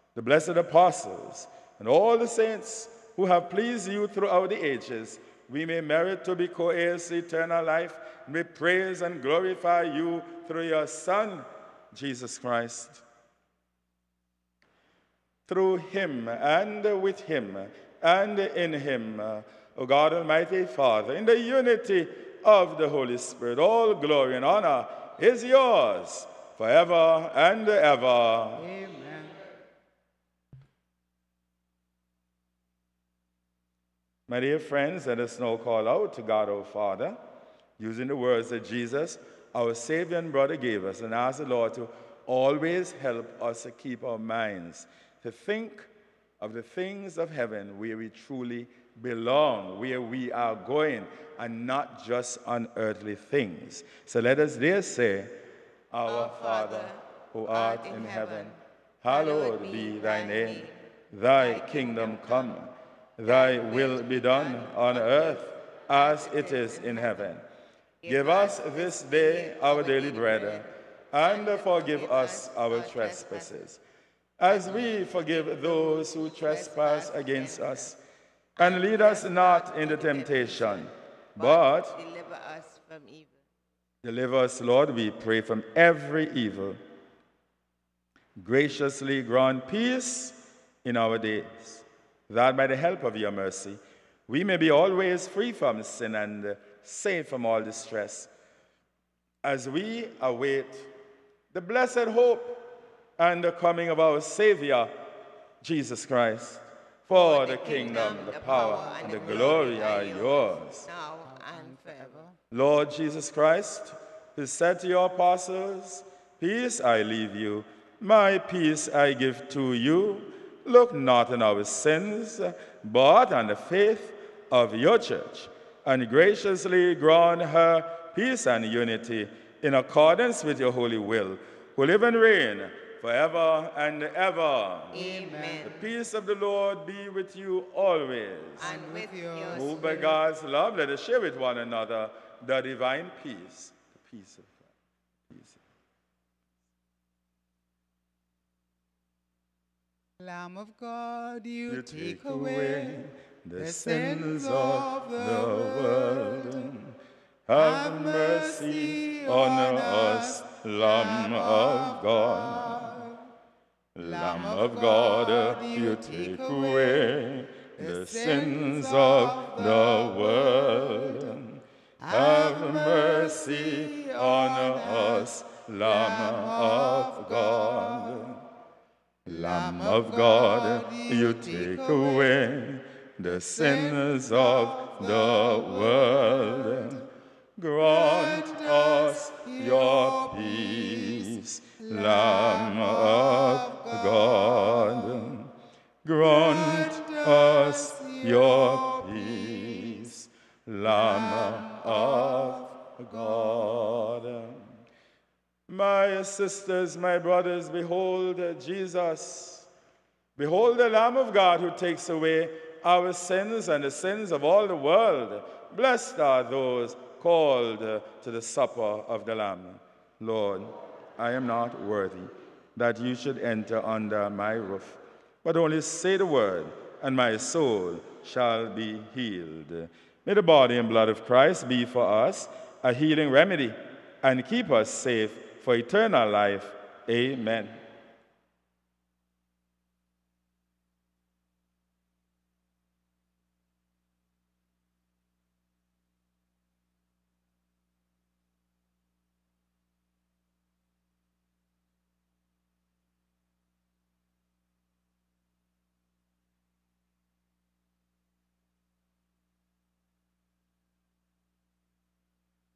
the blessed apostles, and all the saints who have pleased you throughout the ages, we may merit to be co heirs eternal life. May praise and glorify you through your Son, Jesus Christ. Through him and with him and in him, O God Almighty Father, in the unity of the Holy Spirit, all glory and honor is yours forever and ever. Amen. My dear friends, let us now call out to God our Father using the words that Jesus, our Savior and brother, gave us and ask the Lord to always help us to keep our minds, to think of the things of heaven where we truly belong, where we are going, and not just on earthly things. So let us there say, Our Father, who art in heaven, hallowed be thy name. Thy kingdom come, thy will be done on earth as it is in heaven. Give us this day our daily bread, and forgive us our trespasses, as we forgive those who trespass against us. And lead us not into temptation, but deliver us from evil. Deliver us, Lord, we pray, from every evil. Graciously grant peace in our days, that by the help of your mercy, we may be always free from sin and safe from all distress, as we await the blessed hope and the coming of our Savior, Jesus Christ. For the kingdom, the power, and the glory are yours. Now and forever. Lord Jesus Christ, who said to your apostles, Peace I leave you, my peace I give to you. Look not on our sins, but on the faith of your church, and graciously grant her peace and unity in accordance with your holy will, who live and reign forever and ever. Amen. The peace of the Lord be with you always. And with your Moved by. God's love, let us share with one another the divine peace. The peace of God. Peace. Lamb of God, you, You take away the the sins sins of of the the world. Have mercy on us, Lamb of God. Lamb of God, you take away the sins of the world. Have mercy on us, Lamb of God. Lamb of God, you take away the sins of the world. Grant us your peace, Lamb of God. Grant us your peace, Lamb of God. My sisters, my brothers, behold Jesus. Behold the Lamb of God who takes away our sins and the sins of all the world. Blessed are those called to the supper of the Lamb. Lord, I am not worthy that you should enter under my roof, but only say the word, and my soul shall be healed. May the body and blood of Christ be for us a healing remedy and keep us safe for eternal life. Amen.